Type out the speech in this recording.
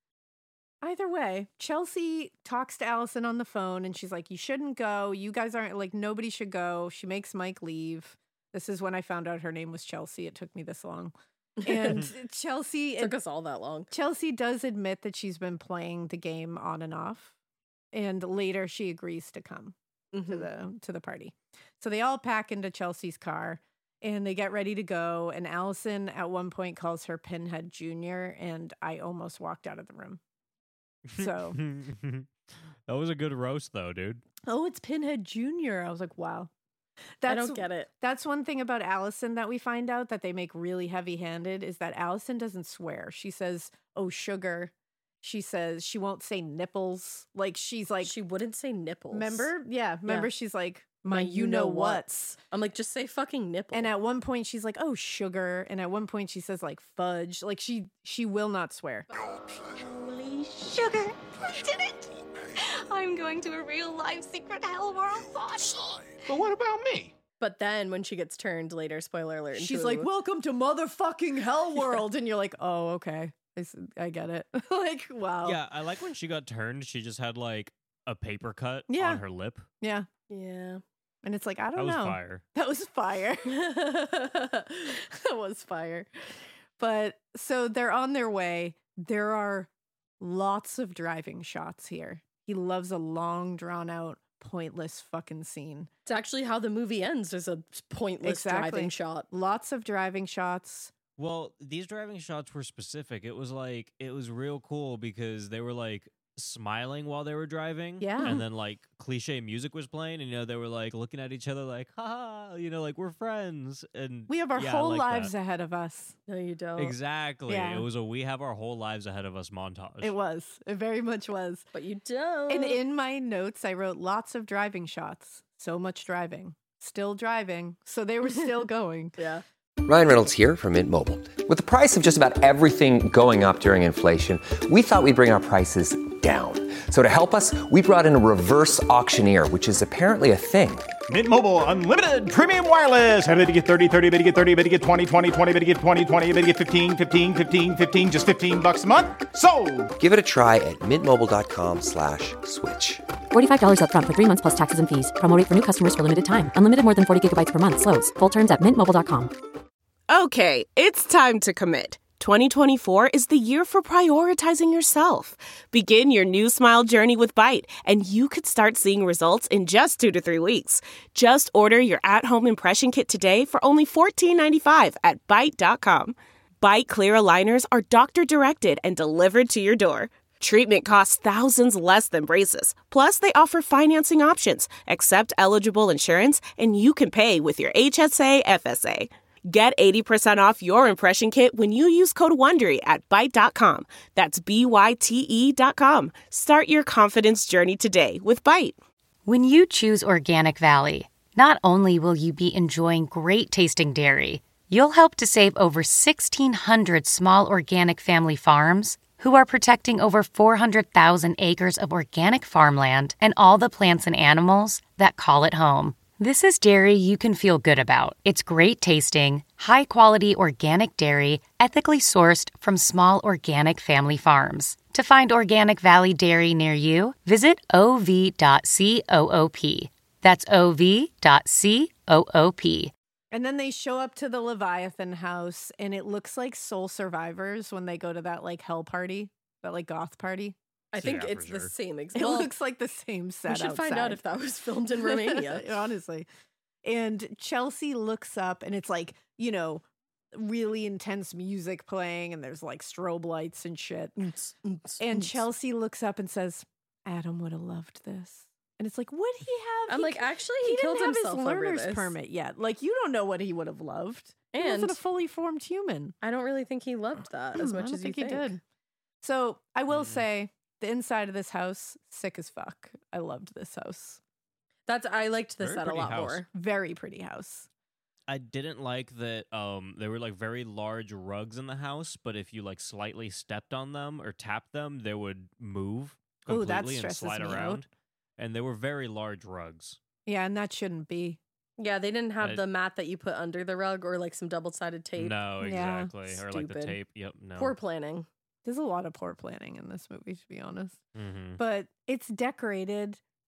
Either way, Chelsea talks to Allison on the phone and she's like, You shouldn't go. You guys aren't like, nobody should go. She makes Mike leave. This is when I found out her name was Chelsea. It took me this long. And Chelsea, It took us all that long. Chelsea does admit that she's been playing the game on and off. And later she agrees to come to Mm-hmm. the to the party. So they all pack into Chelsea's car and they get ready to go. And Allison at one point calls her Pinhead Junior, and I almost walked out of the room. So- that was a good roast, though, dude. Oh, it's Pinhead Junior. I was like, wow. I don't get it. That's one thing about Allison that we find out that they make really heavy handed is that Allison doesn't swear. She says, oh, sugar. She says she won't say nipples. Like she's like, Like she wouldn't say nipples. remember? Yeah. Remember, she's like, my, you know what's. I'm like, just say fucking nipple. And at one point she's like, "Oh, sugar." And at one point she says like fudge. Like she she will not swear. Holy sugar! I did it! I'm going to a real life secret hell world party. but then when she gets turned later, spoiler alert. She's into- like, "Welcome to motherfucking hell world." And you're like, "Oh, okay. I, s- I get it." like, wow. Yeah, I like when she got turned. She just had like a paper cut Yeah. on her lip. Yeah. yeah. And it's like, I That don't was know. fire. That was fire. that was fire. But so they're on their way. There are lots of driving shots here. He loves a long drawn out pointless fucking scene. It's actually how the movie ends. There's a pointless Exactly. driving shot. Lots of driving shots. Well, these driving shots were specific. It was like it was real cool because they were like smiling while they were driving. Yeah. And then like cliche music was playing, and you know, they were like looking at each other like, ha, ha," you know, like we're friends. And We have our yeah, I whole like lives that. ahead of us. No, you don't. Exactly. Yeah. It was a we have our whole lives ahead of us montage. It was. It very much was. But you don't. And in my notes, I wrote lots of driving shots. So much driving. Still driving. So they were still going. yeah. Ryan Reynolds here from Mint Mobile. With the price of just about everything going up during inflation, we thought we'd bring our prices down. So to help us, we brought in a reverse auctioneer, which is apparently a thing. Mint Mobile unlimited premium wireless. Ready to get 30, 30, bit to get 30, bit to get 20, 20, 20, bit to get 20, 20, bit to get 15, 15, 15, 15 just 15 bucks a month. So, Give it a try at mintmobile.com slash switch. $45 upfront for three months plus taxes and fees. Promote for new customers for limited time. Unlimited more than 40 gigabytes per month. Slows. Full terms at mintmobile.com. Okay, it's time to commit. 2024 is the year for prioritizing yourself. Begin your new smile journey with Bite, and you could start seeing results in just two to three weeks. Just order your at home impression kit today for only $14.95 at Bite.com. Bite Clear Aligners are doctor directed and delivered to your door. Treatment costs thousands less than braces. Plus, they offer financing options, accept eligible insurance, and you can pay with your HSA FSA. Get 80% off your impression kit when you use code WONDERY at Byte.com. That's B-Y-T-E E dot com. Start your confidence journey today with Byte. When you choose Organic Valley, not only will you be enjoying great tasting dairy, you'll help to save over 1,600 small organic family farms who are protecting over 400,000 acres of organic farmland and all the plants and animals that call it home. This is dairy you can feel good about. It's great tasting, high quality organic dairy, ethically sourced from small organic family farms. To find Organic Valley Dairy near you, visit ov.coop. That's ov.coop. And then they show up to the Leviathan house and it looks like Soul Survivors when they go to that like hell party, that like goth party. I think Yeah, it's for the sure. same exact. It looks like the same set. we should find outside. out if that was filmed in Romania. Honestly. And Chelsea looks up and it's like, you know, really intense music playing and there's like strobe lights and shit. And Chelsea looks up and says, Adam would have loved this. And it's like, would he have? I'm he like, c- actually, he, didn't killed have himself his over learner's this. permit yet. Like, you don't know what he would have loved. he wasn't And a fully formed human I don't really think he loved that as Mm, I much don't as think you he did. So I Mm. will say, the inside of this house, sick as fuck. I loved this house. That's I liked the Very set a pretty lot house. more. Very pretty house. I didn't like that um there were like very large rugs in the house, but if you like slightly stepped on them or tapped them, they would move Ooh, that completely and stresses slide me out. around. And they were very large rugs. Yeah, and that shouldn't be. Yeah, they didn't have I- the mat that you put under the rug or like some double sided tape. No, Yeah. exactly. or like the Stupid. tape. Yep, no. Poor planning. There's a lot of poor planning in this movie, to be honest. Mhm. But it's decorated